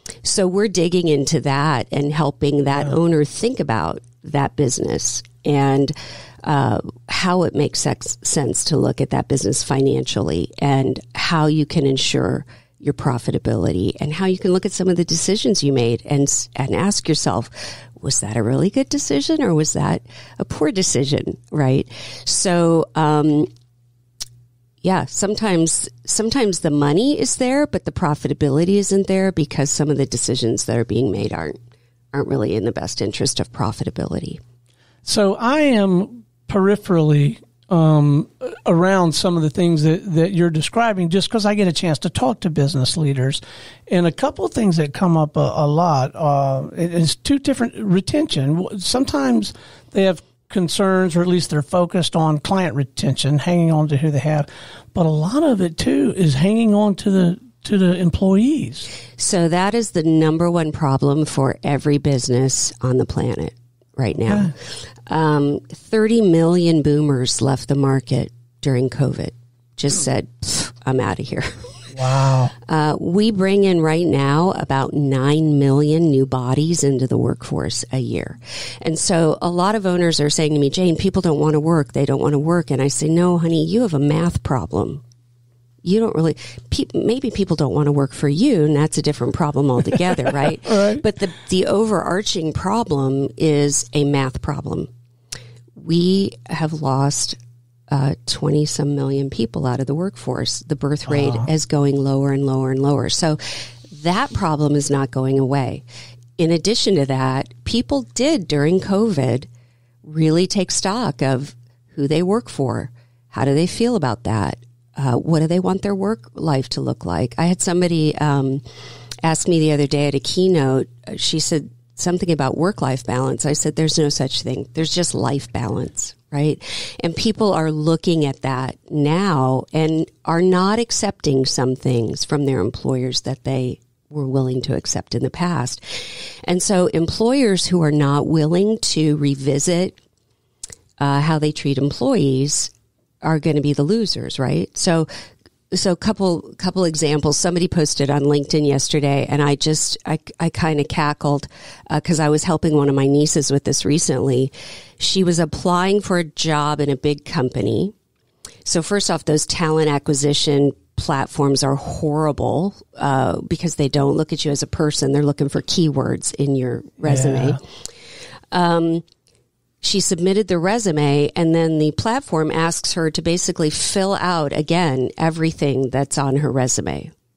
so we're digging into that and helping that yeah. owner think about that business and uh, how it makes sense to look at that business financially and how you can ensure your profitability and how you can look at some of the decisions you made and and ask yourself was that a really good decision or was that a poor decision right? So um, yeah sometimes sometimes the money is there but the profitability isn't there because some of the decisions that are being made aren't aren't really in the best interest of profitability. So i am peripherally um, around some of the things that, that you're describing just because I get a chance to talk to business leaders. And a couple of things that come up a, a lot uh, is two different retention. Sometimes they have concerns, or at least they're focused on client retention, hanging on to who they have. But a lot of it too is hanging on to the to the employees. So that is the number one problem for every business on the planet right now. Yeah. Um, 30 million boomers left the market during COVID. Just said, I'm out of here. Wow. Uh, we bring in right now about 9 million new bodies into the workforce a year. And so a lot of owners are saying to me, Jane, people don't want to work. They don't want to work. And I say, no, honey, you have a math problem you don't really pe- maybe people don't want to work for you and that's a different problem altogether right? right. But the the overarching problem is a math problem. We have lost uh, 20 some million people out of the workforce. The birth rate uh-huh. is going lower and lower and lower. So that problem is not going away. In addition to that people did during covid really take stock of who they work for. How do they feel about that uh, what do they want their work life to look like? I had somebody um, ask me the other day at a keynote. Uh, she said something about work life balance. I said, "There's no such thing. There's just life balance." Right. And people are looking at that now and are not accepting some things from their employers that they were willing to accept in the past. And so employers who are not willing to revisit uh, how they treat employees are going to be the losers, right? So, so couple couple examples. Somebody posted on LinkedIn yesterday, and I just I I kind of cackled because uh, I was helping one of my nieces with this recently. She was applying for a job in a big company. So first off, those talent acquisition platforms are horrible uh, because they don't look at you as a person; they're looking for keywords in your resume. Yeah. Um, she submitted the resume and then the platform asks her to basically fill out again everything that's on her resume.